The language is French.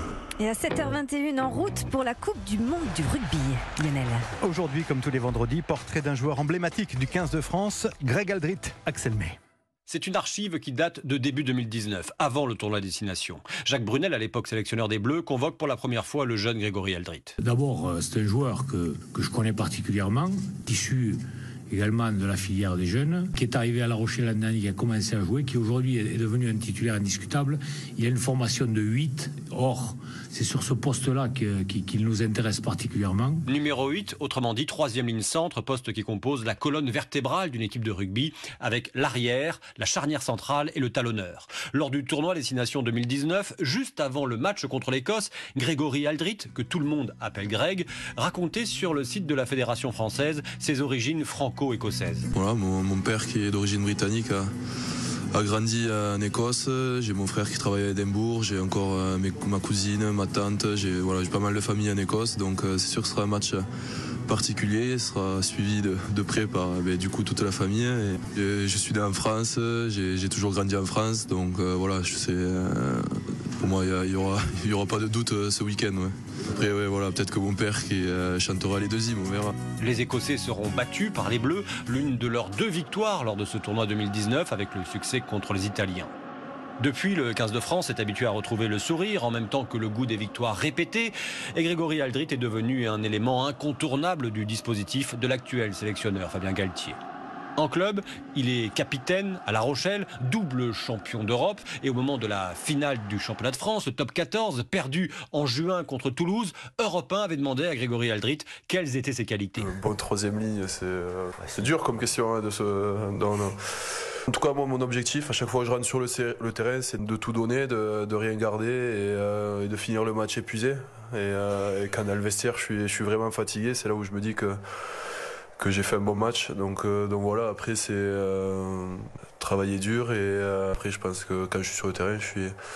Et à 7h21, en route pour la Coupe du Monde du rugby, Lionel. Aujourd'hui, comme tous les vendredis, portrait d'un joueur emblématique du 15 de France, Greg Aldrit, Axel May. C'est une archive qui date de début 2019, avant le tournoi destination. Jacques Brunel, à l'époque sélectionneur des Bleus, convoque pour la première fois le jeune Grégory Aldrit. D'abord, euh, c'est un joueur que, que je connais particulièrement, issu également de la filière des jeunes, qui est arrivé à La Rochelle l'année dernière, qui a commencé à jouer, qui aujourd'hui est devenu un titulaire indiscutable. Il a une formation de 8. Or, c'est sur ce poste-là qu'il nous intéresse particulièrement. Numéro 8, autrement dit, troisième ligne centre, poste qui compose la colonne vertébrale d'une équipe de rugby, avec l'arrière, la charnière centrale et le talonneur. Lors du tournoi Destination 2019, juste avant le match contre l'Écosse, Grégory Aldrit, que tout le monde appelle Greg, racontait sur le site de la Fédération française ses origines franco écossaise Voilà, mon, père qui est d'origine britannique a, grandi en Écosse. J'ai mon frère qui travaille à Édimbourg. J'ai encore euh, ma cousine, ma tante. J'ai pas mal de famille en Écosse. Donc euh, c'est sûr que ce sera un match particulier, sera suivi de, près par ben, du coup toute la famille. je suis né en France, j'ai toujours grandi en France, donc euh, voilà, je sais, pour moi il n'y aura, pas de doute ce week-end. Après, peut-être que mon père qui euh, chantera les deux hymnes, on verra. Les Écossais seront battus par les Bleus, l'une de leurs deux victoires lors de ce tournoi 2019 avec le succès contre les Italiens. Depuis, le 15 de France est habitué à retrouver le sourire en même temps que le goût des victoires répétées. Et Grégory Aldrit est devenu un élément incontournable du dispositif de l'actuel sélectionneur Fabien Galtier. En club, il est capitaine à La Rochelle, double champion d'Europe. Et au moment de la finale du championnat de France, le top 14, perdu en juin contre Toulouse, Europe 1 avait demandé à Grégory Aldrit quelles étaient ses qualités. Bon, troisième ligne, c'est euh, dur comme question hein, de ce. En tout cas, moi, mon objectif, à chaque fois que je rentre sur le, terrain, c'est de tout donner, de, rien garder euh, et, de finir le match épuisé. Et, euh, quand le vestiaire, je suis vraiment fatigué. C'est là où je me dis que que j'ai fait un bon match. Donc, euh, donc voilà, après c'est euh, travailler dur et euh, après je pense que quand je suis sur le terrain, je suis,